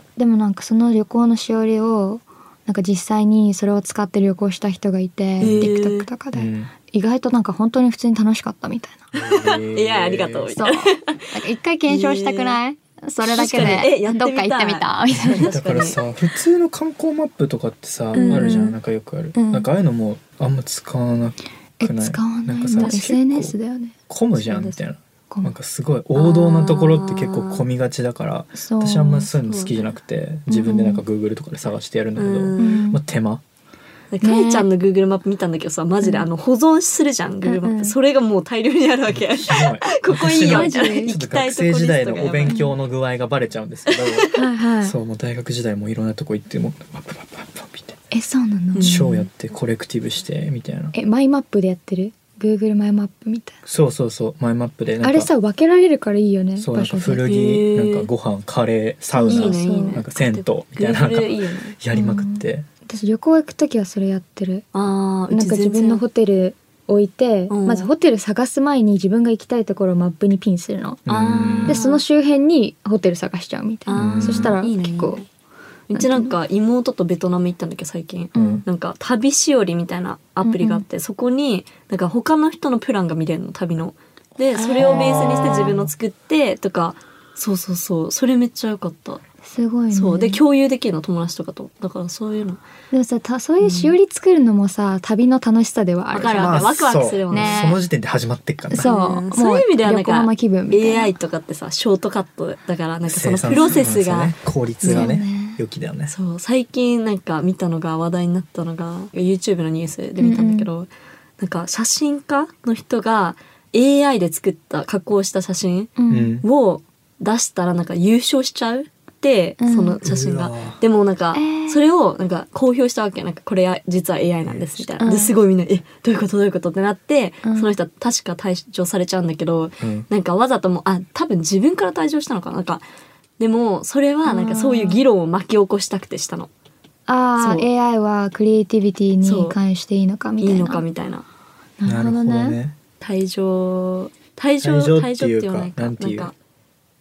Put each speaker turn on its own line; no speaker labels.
でもなんかその旅行のしおりをなんか実際にそれを使って旅行した人がいて、
ー
TikTok とか
え
で、意外となんか本当に普通に楽しかったみたいな。
え AI ありがとう
そう。なんか一回検証したくない、それだけ
確かにえ
で
やって
ど
みたい
っか行ってみたみたいな。
だからさ普通の観光マップとかってさあ
ん
るじゃんなんかよくある
うん
なんかああいうのもあんま使わな
え
くない
使わないんだ
んかさ
SNS
結
だよね。
構混むじゃんみたいな
ごめ
なん
ん
かすごい王道なところって結構混みがちだから
そう
私あんまそういうの好きじゃなくて自分でなんか Google とかで探してやるんだけど
うん
うん
まあ手間
かえちゃんの Google マップ見たんだけどさマジであの保存するじゃん Google マ
うんう
ップ
ん
それがもう大量にあるわけ
ひどい
ここいい
私の
よ
マジ
ちょっ
行
と
きたい
学
とこリ
生
ス
時代
トがやばい
のお勉強の具合がバレちゃうんですけど
はいはい。
そうもう大学時代もいろんなとこ行ってもうパッパッパッパッパッみたい
えそうなの、
うん
な賞やってコレクティブしてみたいな
えマイマップでやってる？Google マイマップみたい
そうそうそうマイマップでなん
な。
か
あれさ分けられるからいいよね。
そうなんか
場所で
古
へ
着
ー
なんかご飯カレーサウナ
いい
そう
ねいいね
なんか銭湯みたいななんか
Google いいよね
やりまくって
私旅行行くときはそれやってる。
あーう
なん
ち
か自
全然
分のホテル置いて、
うん
まずホテル探す前に自分が行きたいところをマップにピンするの。
あー
うん
でその周辺にホテル探しちゃうみたい
あ
な
ー
そしたら
いいね
結構
うちなんか妹とベトナム行ったんだけど最近、
うん
なんか旅しおりみたいなアプリがあって、そこになんか他の人のプランが見れるの旅の。でそれをベースにして自分の作ってとかそうそうそうそれめっちゃ良かった、
すごいね
そうで共有できるの友達とかとだからそういうの
でもさたそういうしおり作るのもさ、旅の楽しさではあるじ
わかる
ゃん
わワクワクするよね
そうその時点で始まってっからな
そう
うん
もう
そういう意味ではなん
旅行
か
の気分みたいな
AI とかってさショートカットだからなんかそ
生
の
産
プロセス
そう
が
なんですよね効率が
そう
ね
ね
良きだよね
そう最近なんか見たのが話題になったのが YouTube のニュースで見たんだけど、なんか写真家の人が AI で作った加工した写真
う
うんん
を出したらなんか優勝しちゃうって、
うん
その写真
う
が
わ
でもなんか
えー
それをなんか公表したわけなんかこれは実は AI なんですみたいな、
うん
ですごいみんな「えどういうことどういうこと?」ってなって、
うん
その人は確か退場されちゃうんだけど、
うん
なんかわざともあ多分自分から退場したのかななんかでもそれはなんかそういう議論を巻き起こしたくてしたの
あ
そう
あ AI はクリエイティビティに関していいのかみ
い
たい
い
な
のかみたいな
な
な
る
るほ
ほど
ど
ね
ね
退場退場
退場
退場って言わな
って
い
いうかな
か
んていう
なんか